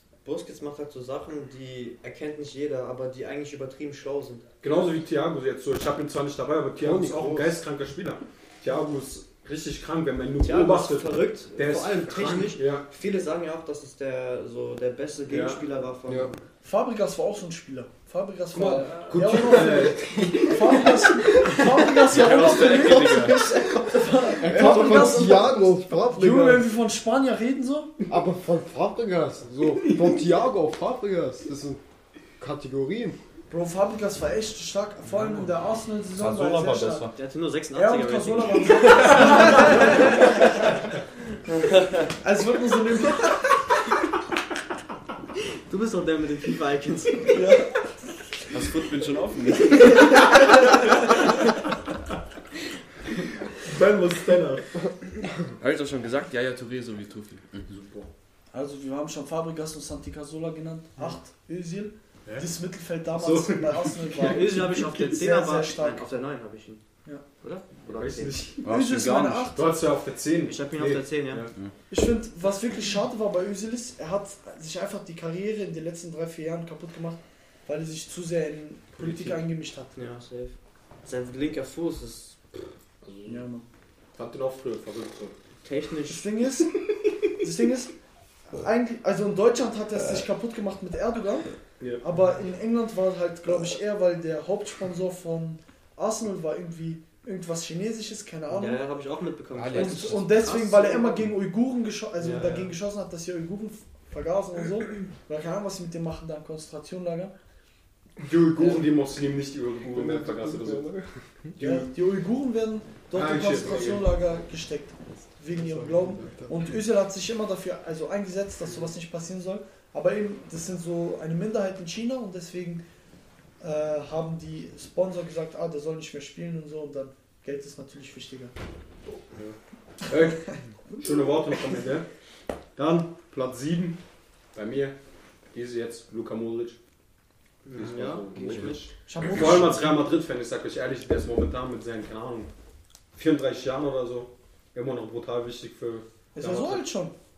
Busquets macht halt so Sachen, die erkennt nicht jeder, aber die eigentlich übertrieben schlau sind. Genauso wie Thiago jetzt so. Ich habe ihn zwar nicht dabei, aber Thiago Oh, ist auch ein groß. geistkranker Spieler. Thiago ist richtig krank, wenn man ihn nur Thiago ist beobachtet. verrückt, Der vor ist allem krank, technisch. Ja. Viele sagen ja auch, dass es der so der beste Gegenspieler war von Ja. Fabregas war auch so ein Spieler. Fabregas Guck war. mal, Ja, guck ja, mal. ja. Fabregas, Fabregas war auch noch für mich. Er kommt von Fabregas und- Thiago auf Junge, wenn Fabregas. wir von Spanier reden so. Aber von Fabregas. So, von Thiago auf Fabregas. Das sind Kategorien. Bro, Fabregas war echt stark, vor allem in der Arsenal-Saison war Casola er war sehr stark. besser. Der hatte nur 86er Ja, und Rating. Casola war Also wird man so eine Du bist doch der mit den FIFA-Icons. Das Foot bin schon offen. Ben, was ist deiner? Habe ich doch schon gesagt, ja, ja, Touré sowie Tufi. Super. Also wir haben schon Fabregas und Santi Casola genannt. Acht, Özil. Hä? Das Mittelfeld damals bei Arsenal war Özil habe ich auf der Sehr, 10 sehr aber stark. nein, auf der 9 habe ich ihn. Ja. Oder? Oder Weiß 10. nicht. Warst Özil du ist gar meine nicht. 8. Du hast ja auf der 10. Ich hab ihn auf der 10, ja. ja. Ich finde, was wirklich schade war bei Özil ist, er hat sich einfach die Karriere in den letzten drei, vier Jahren kaputt gemacht, weil er sich zu sehr in Politik Politik. eingemischt hat. Ja, safe. Sein linker Fuß ist Ja, Mann. Hat den auch früher verrückt. so. technisch. Das Ding ist, das Ding ist, eigentlich, also in Deutschland hat er es sich kaputt gemacht mit Erdogan, Ja. aber in England war halt, glaube ich, eher, weil der Hauptsponsor von Arsenal war irgendwie irgendwas Chinesisches, keine Ja, Ahnung. ja habe ich auch mitbekommen. Ah, Und, und deswegen, weil er immer gegen Uiguren geschossen, also Ja, dagegen ja. geschossen hat, dass hier Uiguren vergasen und so. Oder keine Ahnung, was sie mit dem machen, da im Konzentrationlager. Die Uiguren, die Muslimen, nicht die Uiguren der Vergasse oder so. Oder Die, die Uiguren werden dort Ah, im shit, okay. Konzentrationlager gesteckt, wegen ihrem Glauben. Und Özil hat sich immer dafür also eingesetzt, dass sowas nicht passieren soll. Aber eben, das sind so eine Minderheit in China und deswegen äh, haben die Sponsor gesagt, ah, der soll nicht mehr spielen und so. Und dann Geld ist natürlich wichtiger. Ey, Äh, schöne Worte noch am Ende. Dann Platz 7 bei mir ist jetzt Luka Modric. Ist Ja, also geh ich Modric. Ich habe Vor allem als Real Madrid-Fan, ich sag euch ehrlich, der ist momentan mit seinen, keine Ahnung, 34 Jahren oder so, immer noch brutal wichtig für Ist er so alt schon?